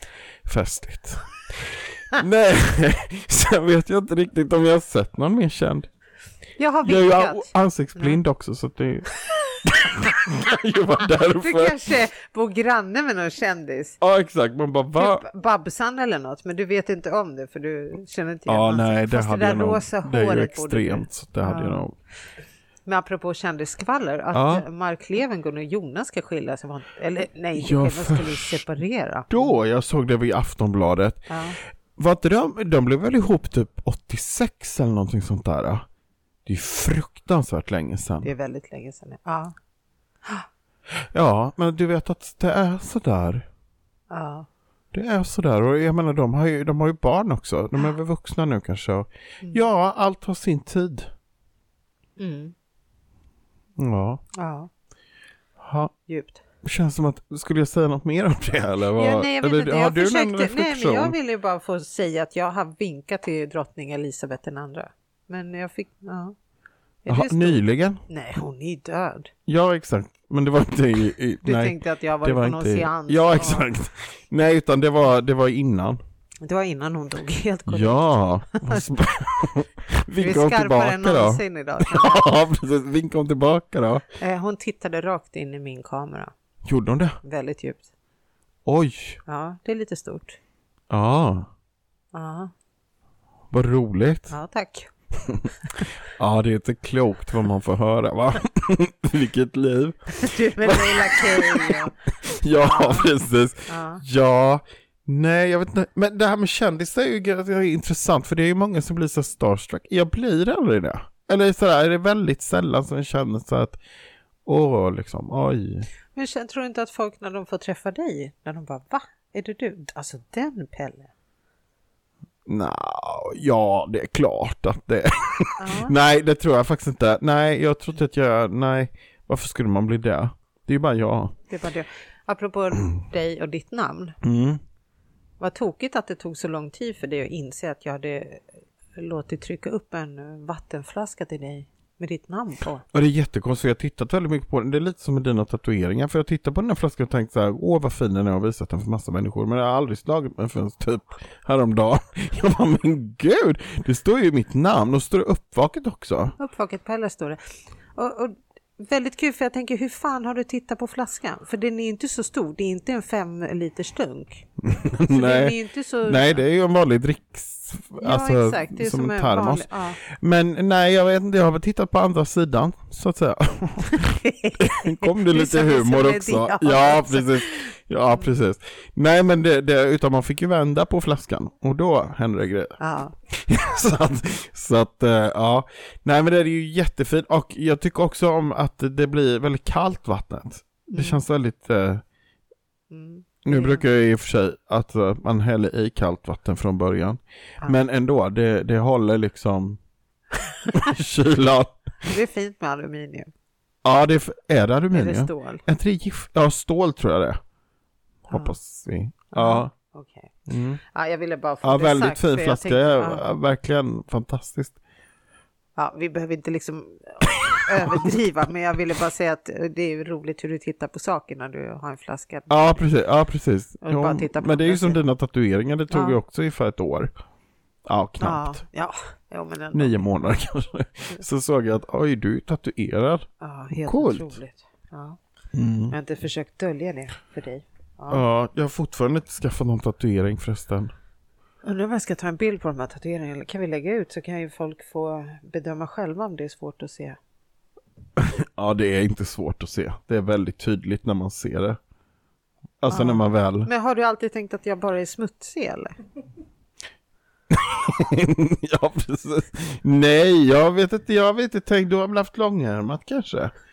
festligt. Nej, sen vet jag inte riktigt om jag har sett någon mer känd. Jag har Jag är ju a- vinkat. ansiktsblind också så att det kan ju vara Du därför. kanske bor granne med någon kändis. Ja, exakt. Man bara va? Typ Babsan eller något, men du vet inte om det för du känner inte igen Ja, hans- nej, det Fast hade jag där nog. rosa Det är ju håret borde du- extremt. Så det hade jag nog. Men apropå kändisskvaller, att Ja. Mark Levengood och Jonas ska skiljas. som han- Eller nej, inte Ja, skiljas, de skulle ju först- separera. Då, jag såg det vid Aftonbladet. Ja. Var inte de, de blev väl ihop typ 86 eller någonting sånt där? ja? Det är ju fruktansvärt länge sedan. Det är väldigt länge sedan. Ja, Ja, men du vet att det är sådär. ja. Det är sådär och jag menar de har ju, de har ju barn också. De är väl vuxna nu kanske. Och, ja, allt har sin tid. Mm, Ja. ja. Ha. Djupt. Känns som att, skulle jag säga något mer om det eller? Vad, Ja, nej, jag vet eller, inte. Har Jag du någon försökte, nej, men reflektion? jag ville ju bara få säga att jag har vinkat till drottning Elisabeth den andra. Men jag fick, ja. Är Jaha, det stor- nyligen? Nej, hon är ju död. Ja, exakt. Men det var inte i... i Du nej, tänkte att jag var, på någon seans. Ja, exakt. Nej, utan det var, det var innan. Och Det var innan hon dog, helt Mm. korrekt. Ja. vad sp- Vi är Vinka hon skarpare tillbaka än då. någonsin idag. Ja, precis. Vinka hon tillbaka då. Eh, Hon tittade rakt in i min kamera, Gjorde hon det? väldigt djupt. Oj. Ja, det är lite stort. Ja, Ja, vad roligt. Ja. ja tack. det är inte klokt vad man får höra va? Vilket liv. Du med Leila Kay. och- Ja, precis. Ja. Ja, nej jag vet inte. Men det här med kändisar är ju gre- det är intressant för det är ju många som blir så starstruck. Jag blir aldrig det. Eller sådär, är det väldigt sällan som jag känner så att Åh, liksom, oj. Men sen tror du inte att folk när de får träffa dig, när de bara va? Är det du? Alltså den Pelle. Nå, ja, det är klart att det Nej, det tror jag faktiskt inte. Nej, jag tror inte att jag, nej. Varför skulle man bli det? Det är ju bara jag. Det var det. Apropå dig och ditt namn. Mm. Vad tokigt att det tog så lång tid för dig att inse att jag hade låtit trycka upp en vattenflaska till dig med ditt namn på. Och det är jättekonstigt, för jag har tittat väldigt mycket på den. Det är lite som med dina tatueringar, för jag tittar på den här flaskan och tänkt så här, åh vad fin den är och visat den för massa människor, men jag har aldrig slagit mig förrän typ häromdagen. Jag bara, men gud, det står ju mitt namn och står det uppvaket också. Uppvaket Pelle står det. Och, och väldigt kul för jag tänker hur fan har du tittat på flaskan? För den är inte så stor, det är inte en fem liters dunk. Så den Alltså, är ju Nej. inte så... Nej, det är ju en vanlig dricks, Ja alltså exakt, det är som, som, en en termos. vanlig- ja. Men nej, jag vet inte, jag har väl tittat på andra sidan, så att säga. Kom det Det är lite som- som humor är också. det, ja. Ja, precis. Ja, precis. Nej, men det, det, utan man fick ju vända på flaskan och då hände det grejer. Ja. så att, så att eh, ja. Nej, men det är ju jättefint och jag tycker också om att det blir väldigt kallt vattnet. Det känns väldigt, eh, Mm. nu Mm. brukar jag i och för sig att eh, man häller i kallt vatten från början. Ja. Men ändå, det, det håller liksom kylan. Det är fint med aluminium. Ja, det är, är det Eller aluminium? stål. Är inte det gift? Ja, stål tror jag det är. Hoppas vi. Ja. Okej. Mm. Ja, jag ville bara få Ja, det väldigt sagt, fin för jag flaska. tänkte- ja. ja. Verkligen fantastiskt. Ja, vi behöver inte liksom överdriva, men jag ville bara säga att det är ju roligt hur du tittar på saker när du har en flaska. Ja, precis. Ja, precis. Jag vill bara titta på men det är ju den. som dina tatueringar, det tog Ja. ju också ungefär ett år. Ja, knappt. Ja, ja jo, men ändå. Nio månader kanske. Så såg jag att oj, du är tatuerad. Ja, helt Coolt. otroligt. Ja. Mm. Jag har inte försökt dölja det för dig. Ja. Ja, jag har fortfarande inte skaffat någon tatuering förresten. Undrar om jag ska ta en bild på de här tatueringarna. Kan vi lägga ut så kan ju folk få bedöma själva om det är svårt att se. Ja, det är inte svårt att se. Det är väldigt tydligt när man ser det. Alltså när man väl... Men har du alltid tänkt att jag bara är smutsig eller? ja, precis. Nej, jag vet inte. Jag vet inte. Tänk, du har väl haft långärmat kanske?